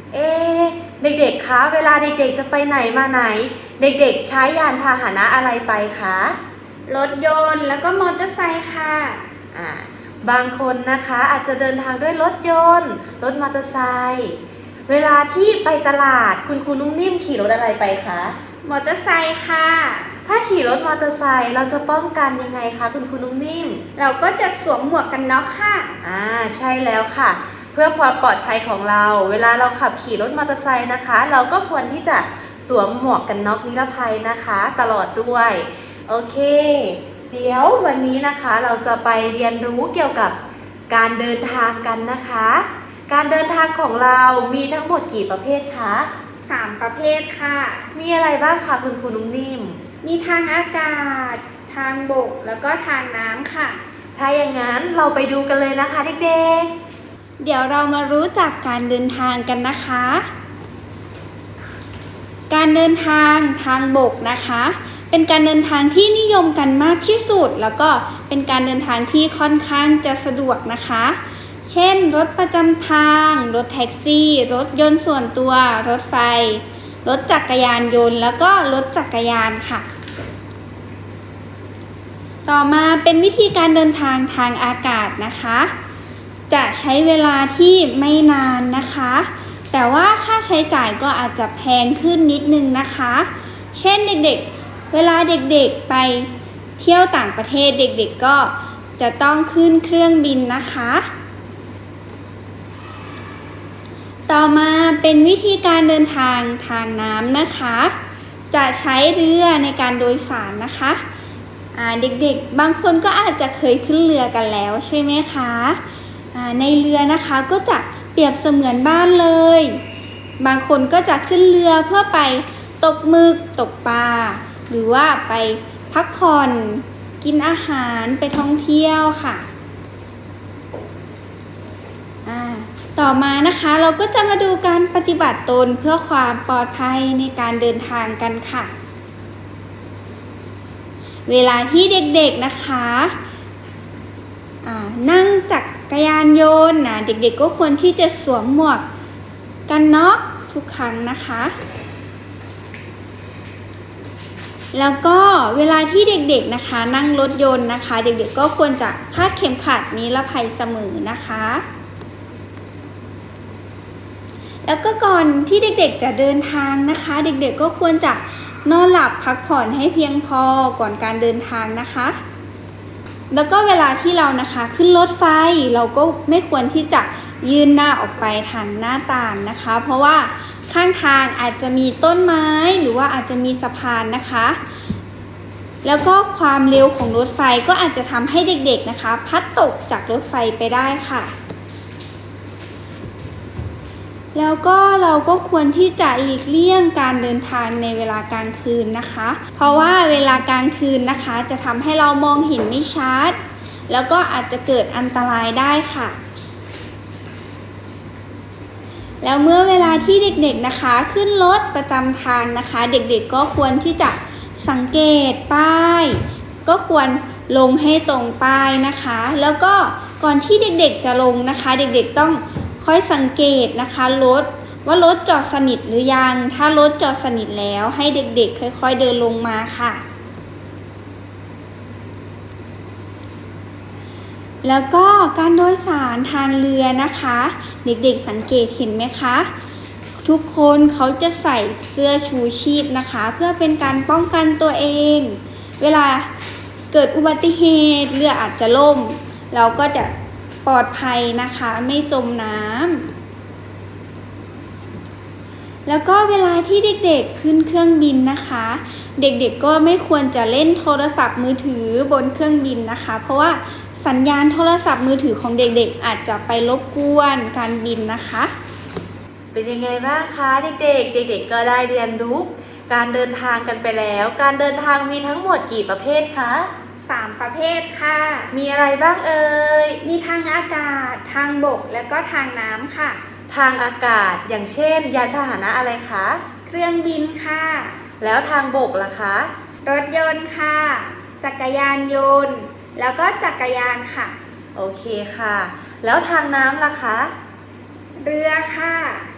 เอ๊ะเด็กๆ คะ เวลาเด็กๆ จะไปไหนมาไหน เด็กๆ ใช้ยานพาหนะอะไรไปคะ รถยนต์แล้วก็มอเตอร์ไซค์ค่ะ อ่า บางคนนะคะอาจจะเดินทางด้วยรถยนต์ รถมอเตอร์ไซค์ เวลาที่ไปตลาดคุณครูนุ่มนิ่มขี่รถอะไรไปคะ มอเตอร์ไซค์ค่ะ ถ้าขี่รถมอเตอร์ไซค์เราจะป้องกันยังไงคะคุณครูนุ่มนิ่ม เราก็จะสวมหมวกกันน็อกค่ะ อ่า ใช่แล้วค่ะ เพื่อความปลอดภัยของเรา เวลาเราขับขี่รถมอเตอร์ไซค์นะคะ เราก็ควรที่จะสวมหมวกกันน็อกนิรภัยนะคะ ตลอดด้วย โอเค เดี๋ยววันนี้นะคะเราจะไปเรียนรู้เกี่ยวกับการเดินทางกันนะคะ การเดินทางของเรามีทั้งหมดกี่ประเภทคะสามประเภทค่ะ มีอะไรบ้างคะคุณครูนุ่มนิ่ม มีทางอากาศ ทางบก แล้วก็ทางน้ำค่ะ ถ้าอย่างนั้นเราไปดูกันเลยนะคะเด็ก เดี๋ยวเรามารู้จักการเดินทางกันนะคะ การเดินทางทางบกนะคะ เป็นการเดินทางที่นิยมกันมากที่สุด แล้วก็เป็นการเดินทางที่ค่อนข้างจะสะดวกนะคะ เช่น รถประจำทาง รถแท็กซี่ รถยนต์ส่วนตัว รถไฟ รถจักรยานยนต์ แล้วก็รถจักรยานค่ะ ต่อมาเป็นวิธีการเดินทางทางอากาศนะคะ จะใช้เวลาที่ไม่นานนะคะ แต่ว่าค่าใช้จ่ายก็อาจจะแพงขึ้นนิดนึงนะคะ เช่นเด็กๆ เวลาเด็กๆไปเที่ยวต่างประเทศเด็กๆก็จะต้องขึ้นเครื่องบินนะคะ ต่อมาเป็นวิธีการเดินทางทางน้ำนะคะ จะใช้เรือในการโดยสารนะคะเด็กๆ บางคนก็อาจจะเคยขึ้นเรือกันแล้วใช่ไหมคะ ในเรือนะคะก็จะเปรียบเสมือนบ้านเลย บางคนก็จะขึ้นเรือเพื่อไปตกมึกตกปลาหรือว่าไปพักผ่อนกินอาหารไปท่องเที่ยวค่ะ ต่อมานะคะเราก็จะมาดูการปฏิบัติตนเพื่อความปลอดภัยในการเดินทางกันค่ะ เวลาที่เด็กๆนะคะ นั่งจักรยานยนต์นะเด็กๆก็ควรที่จะสวมหมวกกันน็อกทุกครั้งนะคะ แล้วก็เวลาที่เด็กๆนะคะ นั่งรถยนต์นะคะ เด็กๆก็ควรจะคาดเข็มขัดนิรภัยเสมอนะคะ แล้วก็ก่อนที่เด็กๆจะเดินทางนะคะ เด็กๆก็ควรจะนอนหลับพักผ่อนให้เพียงพอก่อนการเดินทางนะคะ แล้วก็เวลาที่เรานะคะขึ้นรถไฟเราก็ไม่ควรที่จะยื่นหน้าออกไปทางหน้าต่างนะคะ เพราะว่าข้างทางอาจจะมีต้นไม้หรือว่าอาจจะมีสะพานนะคะ แล้วก็ความเร็วของรถไฟก็อาจจะทำให้เด็กๆนะคะ พัดตกจากรถไฟไปได้ค่ะ แล้วก็เราก็ควรที่จะหลีกเลี่ยงการเดินทางในเวลากลางคืนนะคะ เพราะว่าเวลากลางคืนนะคะ จะทำให้เรามองเห็นไม่ชัด แล้วก็อาจจะเกิดอันตรายได้ค่ะ แล้วเมื่อเวลาที่เด็กๆนะคะ ขึ้นรถประจำทางนะคะ เด็กๆก็ควรที่จะสังเกตป้าย ก็ควรลงให้ตรงป้ายนะคะ แล้วก็ก่อนที่เด็กๆจะลงนะคะ เด็กๆต้อง ค่อยสังเกตนะคะรถว่ารถจอดสนิทหรือยัง ถ้ารถจอดสนิทแล้วให้เด็กๆ ค่อยๆเดินลงมาค่ะ แล้วก็การโดยสารทางเรือนะคะ เด็กๆสังเกตเห็นไหมคะ ทุกคนเขาจะใส่เสื้อชูชีพนะคะ เพื่อเป็นการป้องกันตัวเอง เวลาเกิดอุบัติเหตุเรืออาจจะล่ม เราก็จะ ลอดภัยนะคะไม่จมน้ำแล้วก็เวลาที่เด็กๆขึ้นเครื่องบินนะคะ เด็กๆก็ไม่ควรจะเล่นโทรศัพท์มือถือบนเครื่องบินนะคะ เพราะว่าสัญญาณโทรศัพท์มือถือของเด็กๆ อาจจะไปรบกวนการบินนะคะๆเป็นยังไงบ้างคะเด็กๆ เด็กๆ ก็ได้เรียนรู้การเดินทางกันไปแล้ว การเดินทางมีทั้งหมดกี่ประเภทคะสามประเภทค่ะ มีอะไรบ้างเอ่ย มีทางอากาศ ทางบกและก็ทางน้ำค่ะ ทางอากาศอย่างเช่น ยานพาหนะอะไรคะ เครื่องบินค่ะ แล้วทางบกล่ะคะ รถยนต์ค่ะ จักรยานยนต์ แล้วก็จักรยานค่ะ โอเคค่ะ แล้วทางน้ำล่ะคะ เรือค่ะ